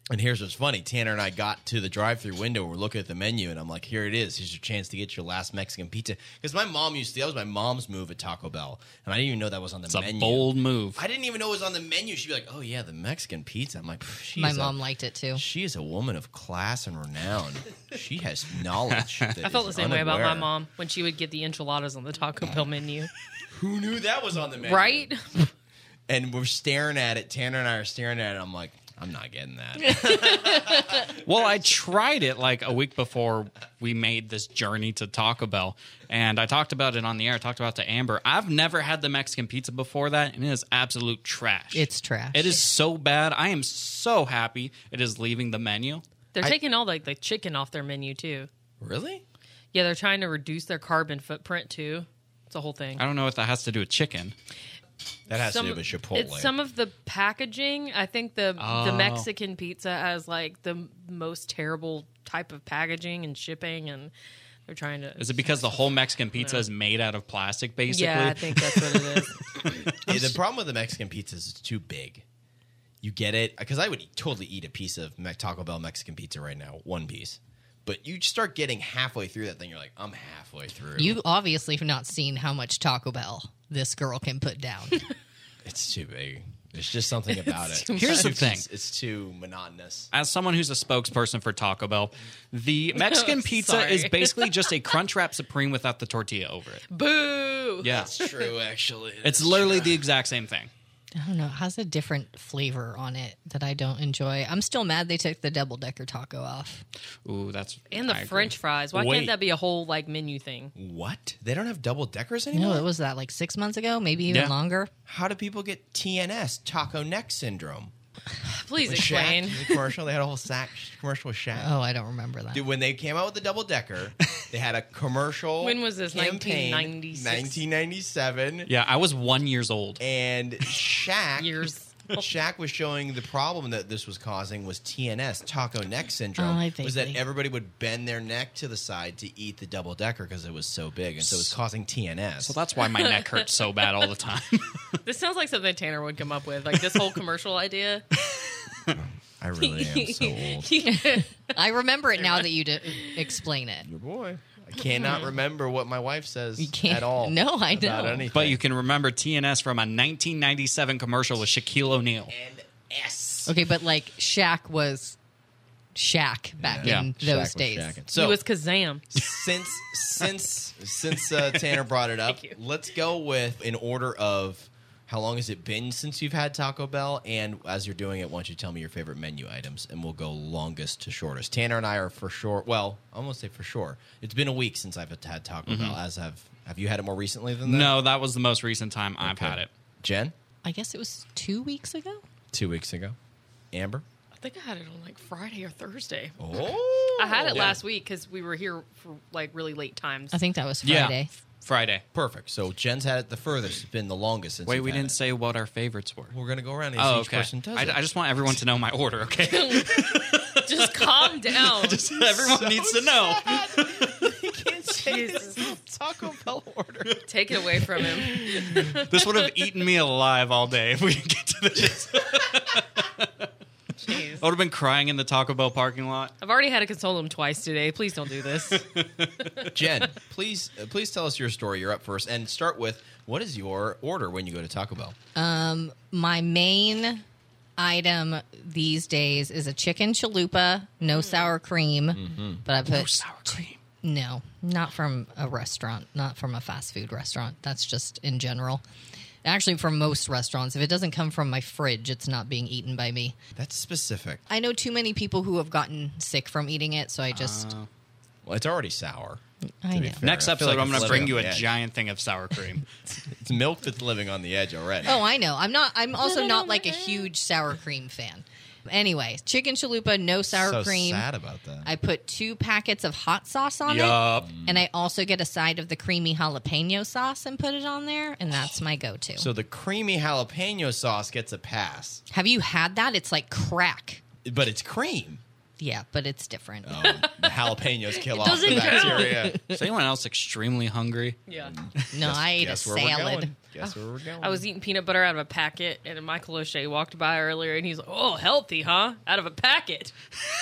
And here's what's funny Tanner and I got to the drive through window. and We're looking at the menu, and I'm like, here it is. Here's your chance to get your last Mexican pizza. Because my mom used to, that was my mom's move at Taco Bell. And I didn't even know that was on the It's a menu. bold move. I didn't even know it was on the menu. She'd be like, oh, yeah, the Mexican pizza. I'm like, "Pff, she's My a- mom liked it too. She is a woman of class and renown. she has knowledge. I felt the same way about my mom when she would get the enchiladas on the Taco Bell menu. Who knew that was on the menu? Right? and we're staring at it. Tanner and I are staring at it. I'm like, I'm not getting that. Well, I tried it like a week before we made this journey to Taco Bell, and I talked about it on the air. I talked about it to Amber. I've never had the Mexican pizza before that, and it is absolute trash. It's trash. It is so bad. I am so happy it is leaving the menu. They're taking all like the chicken off their menu too. really? Yeah, they're trying to reduce their carbon footprint too. It's a whole thing. I don't know if that has to do with chicken. That has Some- to do with Chipotle. It's some of the packaging. I think the the Oh. Mexican pizza has like the m- most terrible type of packaging and shipping, and they're trying to. Is it because the whole Mexican pizza is made out of plastic, basically? yeah, I think that's what it is. Yeah, the problem with the Mexican pizza is it's too big. You get it because I would totally eat a piece of Me- Taco Bell Mexican pizza right now, one piece. But you start getting halfway through that thing, you're like, I'm halfway through. You obviously have not seen how much Taco Bell this girl can put down. it's too big. There's just something about it. too Here's the It's- thing. it's, it's too monotonous. as someone who's a spokesperson for Taco Bell, the Mexican pizza Sorry. is basically just a crunch wrap supreme without the tortilla over it. Boo! Yeah. It's true, actually. It's literally the exact same thing. I don't know. It has a different flavor on it that I don't enjoy. I'm still mad they took the double decker taco off. Ooh, that's And the I agree. French fries. Why Wait. can't that be a whole like menu thing? what? They don't have double deckers anymore. No, it was that like six months ago, maybe even Yeah. longer. How do people get TNS, taco neck syndrome? Please With explain. Shaq, the commercial. They had a whole sack commercial with Shaq. Oh, I don't remember that. Dude, when they came out with the double decker, they had a commercial. When was this? Campaign, 1996? 1997. Yeah, I was one years old. And Shaq. Years. Shaq was showing the problem that this was causing was TNS, taco neck syndrome. Oh, I was that vaguely- everybody would bend their neck to the side to eat the double decker because it was so big, and so it was causing TNS. So that's why my neck hurts so bad all the time. This sounds like something Tanner would come up with. Like this whole commercial idea. I really am so old. I remember it now that you d- explain it. Your boy. I cannot remember what my wife says can't- at all. No, I about know. anything. but you can remember TNS from a 1997 commercial with Shaquille O'Neal. S. Okay, but like Shaq was Shaq back Yeah. in Shaq those was days. Shaqin'. he So was Kazam. since since since uh, Tanner brought it up, Thank you. let's go with an order of how long has it been since you've had Taco Bell, and as you're doing it, why don't you tell me your favorite menu items, and we'll go longest to shortest. Tanner and I are for sure. Well, I'm gonna say for sure. It's been a week since I've had Taco Mm-hmm. Bell. As have have you had it more recently than that? No, that was the most recent time I've Okay. had it. Jen, I guess it was two weeks ago. two weeks ago. Amber, I think I had it on like Friday or Thursday. oh, I had it last week because we were here for like really late times. I think that was Yeah. Friday. Friday. Perfect. So Jen's had it the furthest. It's been the longest since. Wait, you've we had didn't it. say what our favorites were. We're gonna go around and Oh, each okay. person does I, it. I just want everyone to know my order, okay? Just calm down. Just- everyone needs to know. can't say Jesus. Taco Bell order. Take it away from him. This would have eaten me alive all day if we could get to this. Jeez. I would have been crying in the Taco Bell parking lot. I've already had to console him twice today. Please don't do this. Jen, please, uh, please tell us your story. You're up first, and start with what is your order when you go to Taco Bell? My main item these days is a chicken chalupa, no sour cream, but I put Mm. no sour cream. No, not from a restaurant, not from a fast food restaurant. That's just in general. Actually, from most restaurants, if it doesn't come from my fridge, it's not being eaten by me. That's specific. I know too many people who have gotten sick from eating it, so I just Oh, Well, it's already sour. I to be know. fair. Next I feel episode, like I'm it's going to living bring you on a the edge. giant thing of sour cream. It's milk that's living on the edge already. Oh, I know. I'm not. I'm also not like a huge sour cream fan. Anyway, chicken chalupa, no sour so cream. sad about that. I put two packets of hot sauce on Yup. it, and I also get a side of the creamy jalapeno sauce and put it on there, and that's my go-to. so the creamy jalapeno sauce gets a pass, Have you had that? It's like crack. but it's cream. Yeah, but it's different. Um, the jalapenos kill off the doesn't count. bacteria. Is anyone else extremely hungry? Yeah. no, I ate a Guess where we're salad. Oh, going. Guess where we're going. I was eating peanut butter out of a packet, and Michael O'Shea walked by earlier, and he's like, "Oh, healthy, huh? Out of a packet."